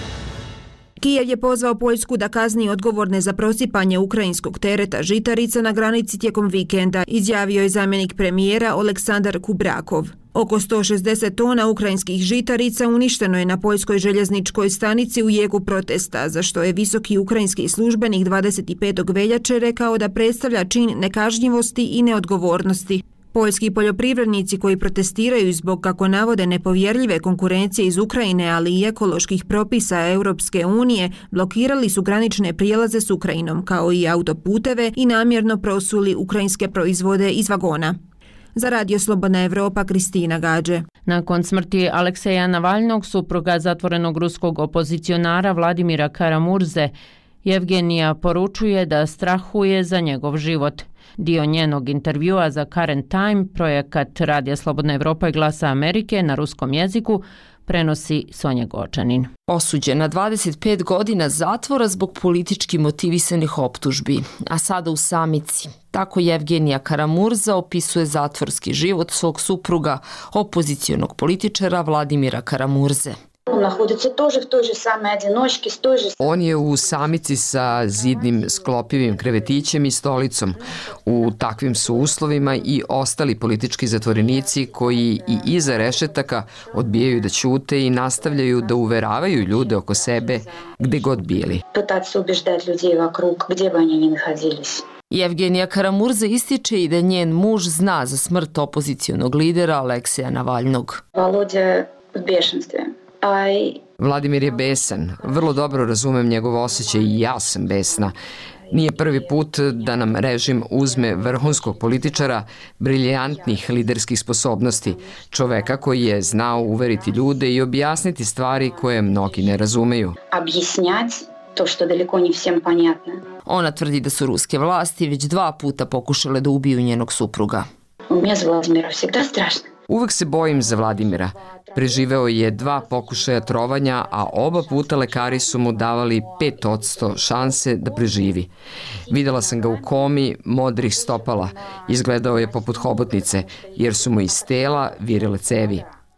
Kijev je pozvao Poljsku da kazni odgovorne za prosipanje ukrajinskog tereta žitarica na granici tijekom vikenda, izjavio je zamjenik premijera Aleksandar Kubrakov. Oko 160 tona ukrajinskih žitarica uništeno je na poljskoj željezničkoj stanici u jegu protesta, za što je visoki ukrajinski službenik 25. veljače rekao da predstavlja čin nekažnjivosti i neodgovornosti. Poljski poljoprivrednici koji protestiraju zbog kako navode nepovjerljive konkurencije iz Ukrajine, ali i ekoloških propisa Europske unije, blokirali su granične prijelaze s Ukrajinom, kao i autoputeve i namjerno prosuli ukrajinske proizvode iz vagona. Za Radio Slobodna Evropa, Kristina Gađe. Nakon smrti Alekseja Navalnog, supruga zatvorenog ruskog opozicionara Vladimira Karamurze, Evgenija poručuje da strahuje za njegov život. Dio njenog intervjua za Current Time, projekat Radija Slobodna Evropa i Glasa Amerike na ruskom jeziku, prenosi Sonja Gočanin. Osuđen na 25 godina zatvora zbog politički motivisanih optužbi, a sada u samici. Tako Evgenija Karamurza opisuje zatvorski život svog supruga, opozicijonog političara Vladimira Karamurze Находится тоже в той же самой одиночке, с той же... On je u samici sa zidnim sklopivim krevetićem i stolicom. U takvim su uslovima i ostali politički zatvorenici koji i iza rešetaka odbijaju da ćute i nastavljaju da uveravaju ljude oko sebe gde god bili. Pitati se ubeždati ljudi vakrug, gde bi oni ni nahodilisi. Karamurza ističe i da njen muž zna za smrt opozicijonog lidera Alekseja Navalnog. Valodje u bješenstvu. Vladimir je besan. Vrlo dobro razumem njegove osjećaje i ja sam besna. Nije prvi put da nam režim uzme vrhunskog političara briljantnih liderskih sposobnosti, čoveka koji je znao uveriti ljude i objasniti stvari koje mnogi ne razumeju. Objasnjati to što daleko nije svim понятно. Ona tvrdi da su ruske vlasti već dva puta pokušale da ubiju njenog supruga. U mjezu Vladimira je strašno. Uvek se bojim za Vladimira. Preživeo je dva pokušaja trovanja, a oba puta lekari su mu davali 5% šanse da preživi. Videla sam ga u komi modrih stopala. Izgledao je poput hobotnice, jer su mu iz tela virile cevi.